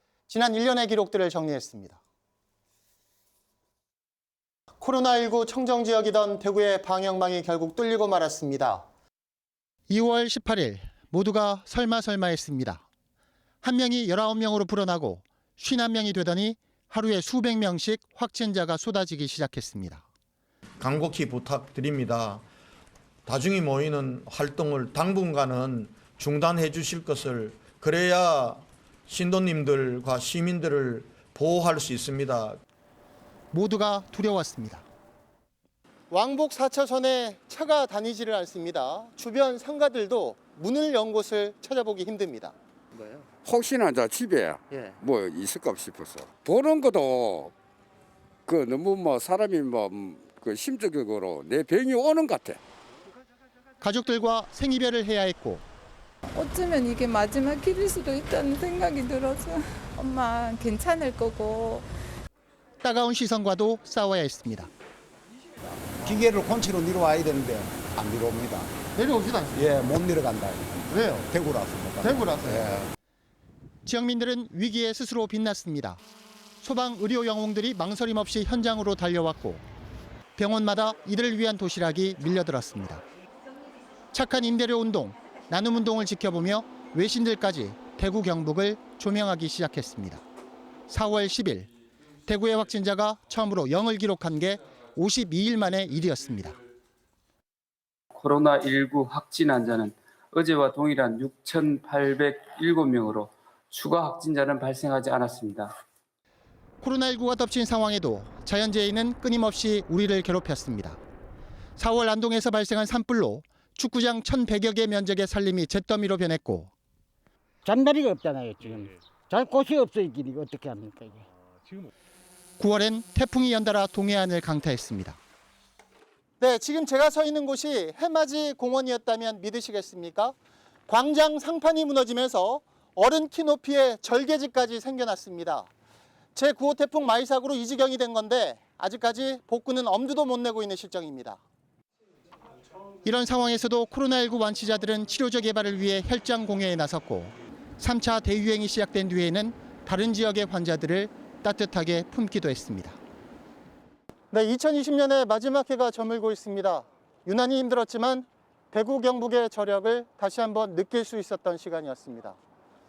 지난 1년의 기록들을 정리했습니다. 코로나19 청정 지역이던 대구의 방역망이 결국 뚫리고 말았습니다. 2월 18일 모두가 설마설마했습니다. 한 명이 19명으로 불어나고 51명이 되더니 하루에 수백 명씩 확진자가 쏟아지기 시작했습니다. 간곡히 부탁드립니다. 다중이 모이는 활동을 당분간은 중단해 주실 것을 그래야 신도님들과 시민들을 보호할 수 있습니다. 모두가 두려웠습니다. 왕복 4차선에 차가 다니지를 않습니다. 주변 상가들도 문을 연 곳을 찾아보기 힘듭니다. 혹시나 저 집에 예. 뭐 있을까 싶어서 보는 것도 그 너무 뭐 사람이 뭐 그 심적으로 내 병이 오는 것 같아. 가족들과 생이별을 해야 했고 어쩌면 이게 마지막 길일 수도 있다는 생각이 들어서 엄마 괜찮을 거고 따가운 시선과도 싸워야 했습니다. 기계를 콘치로 내려와야 되는데 안 내려옵니다. 않습니다. 예, 못 내려간다. 왜요? 대구라서 못 간다. 대구라서요? 예. 지역민들은 위기에 스스로 빛났습니다. 소방 의료 영웅들이 망설임 없이 현장으로 달려왔고 병원마다 이들을 위한 도시락이 밀려들었습니다. 착한 임대료 운동, 나눔 운동을 지켜보며 외신들까지 대구 경북을 조명하기 시작했습니다. 4월 10일 대구의 확진자가 처음으로 0을 기록한 게 52일 만의 일이었습니다. 코로나19 확진 환자는 어제와 동일한 6,807명으로 추가 확진자는 발생하지 않았습니다. 코로나19가 덮친 상황에도 자연재해는 끊임없이 우리를 괴롭혔습니다. 4월 안동에서 발생한 산불로 축구장 1,100여 개 면적의 산림이 잿더미로 변했고 잔다리가 없잖아요 지금 잘 곳이 없어요 길이 어떻게 합니까 이게 9월엔 태풍이 연달아 동해안을 강타했습니다. 네, 지금 제가 서 있는 곳이 해맞이 공원이었다면 믿으시겠습니까? 광장 상판이 무너지면서 어른 키 높이의 절개지까지 생겨났습니다. 제9호 태풍 마이삭으로 이 지경이 된 건데 아직까지 복구는 엄두도 못 내고 있는 실정입니다. 이런 상황에서도 코로나19 완치자들은 치료제 개발을 위해 혈장 공여에 나섰고 3차 대유행이 시작된 뒤에는 다른 지역의 환자들을 따뜻하게 품기도 했습니다. 네, 2020년의 마지막 해가 저물고 있습니다. 유난히 힘들었지만 대구 경북의 저력을 다시 한번 느낄 수 있었던 시간이었습니다.